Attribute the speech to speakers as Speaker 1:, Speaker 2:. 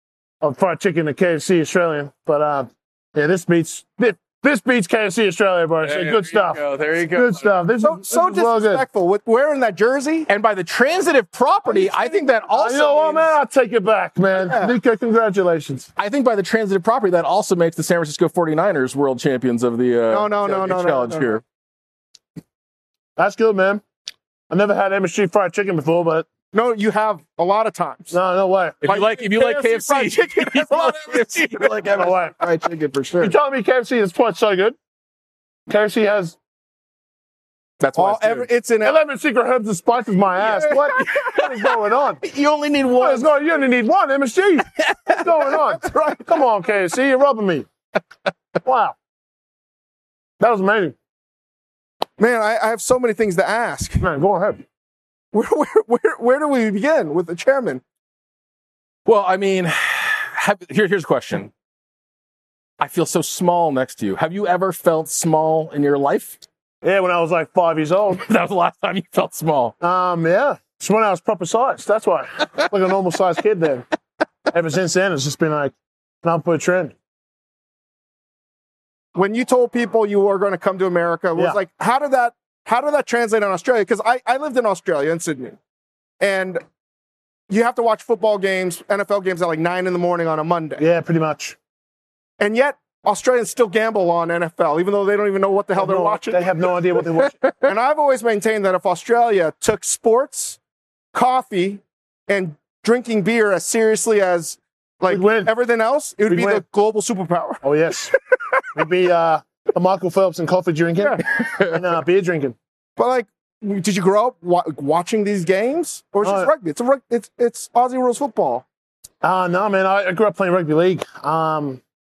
Speaker 1: of fried chicken to KFC Australian, but uh, yeah, this beats this, this beats KFC Australia, bro. So good stuff.
Speaker 2: There you
Speaker 1: Good stuff. This
Speaker 3: So,
Speaker 1: is
Speaker 3: so
Speaker 1: this is well good.
Speaker 3: disrespectful with wearing that jersey.
Speaker 2: And by the transitive property, I think that
Speaker 1: Oh,
Speaker 2: also
Speaker 1: you know what,
Speaker 2: means-
Speaker 1: man? I'll take it back, man.
Speaker 3: Yeah.
Speaker 1: Nico, congratulations.
Speaker 2: I think by the transitive property that also makes the San Francisco 49ers world champions of the uh,
Speaker 3: No, no, no,
Speaker 2: tailgate
Speaker 3: no, no,
Speaker 2: challenge
Speaker 3: no, no.
Speaker 2: here.
Speaker 1: That's good, man. I never had MSG fried chicken before, but
Speaker 3: No, you have a lot of times.
Speaker 1: no, no way.
Speaker 2: If you like if you like
Speaker 3: KFC
Speaker 2: KFC,
Speaker 3: fried chicken,
Speaker 2: if you
Speaker 3: that's all
Speaker 2: like
Speaker 3: I've ever
Speaker 2: KFC, you like
Speaker 1: No
Speaker 2: KFC.
Speaker 1: way.
Speaker 3: fried chicken for sure.
Speaker 1: You're telling me KFC is quite so good? KFC has
Speaker 2: That's
Speaker 3: All,
Speaker 2: what I
Speaker 3: every, it's in.
Speaker 1: 11 secret herbs and spices my ass. What? what is going on?
Speaker 2: You only need
Speaker 1: What is going You only need one MSG. What's going on? right. Come on, KFC. You're robbing me. Wow. That was amazing.
Speaker 3: Man, I, I have so many things to ask.
Speaker 1: Man, go ahead.
Speaker 3: Where, where, where, where do we begin with the chairman?
Speaker 2: Well, I mean, have, here, here's a question. I feel so small next to you. Have you ever felt small in your life?
Speaker 1: Yeah, when I was like five years old.
Speaker 2: That was the last time you felt small.
Speaker 1: Um, yeah. It's when I was proper sized. That's why. Like a normal sized kid then. Ever since then, it's just been like an upward trend.
Speaker 3: When you told people you were going to come to America, it was
Speaker 1: Yeah.
Speaker 3: like, how did that how did that translate in Australia? Because I, I lived in Australia in Sydney, and you have to watch football games, NFL games at like nine in the morning on a Monday,
Speaker 1: Yeah, pretty much.
Speaker 3: and yet Australians still gamble on NFL, even though they don't even know what the hell they're
Speaker 1: No,
Speaker 3: watching.
Speaker 1: They have no idea what they're watching.
Speaker 3: and I've always maintained that if Australia took sports, coffee, and drinking beer as seriously as like
Speaker 1: We'd win.
Speaker 3: everything else, it would
Speaker 1: We'd
Speaker 3: be the
Speaker 1: win.
Speaker 3: global superpower.
Speaker 1: oh yes, it'd be uh, a Michael Phelps and coffee drinking and uh, beer drinking.
Speaker 3: But like, w- did you grow up wa- watching these games, or is it
Speaker 1: No.
Speaker 3: just rugby? It's a rug- it's it's Aussie rules football.
Speaker 1: Uh, no, man, I, I grew up playing rugby league um,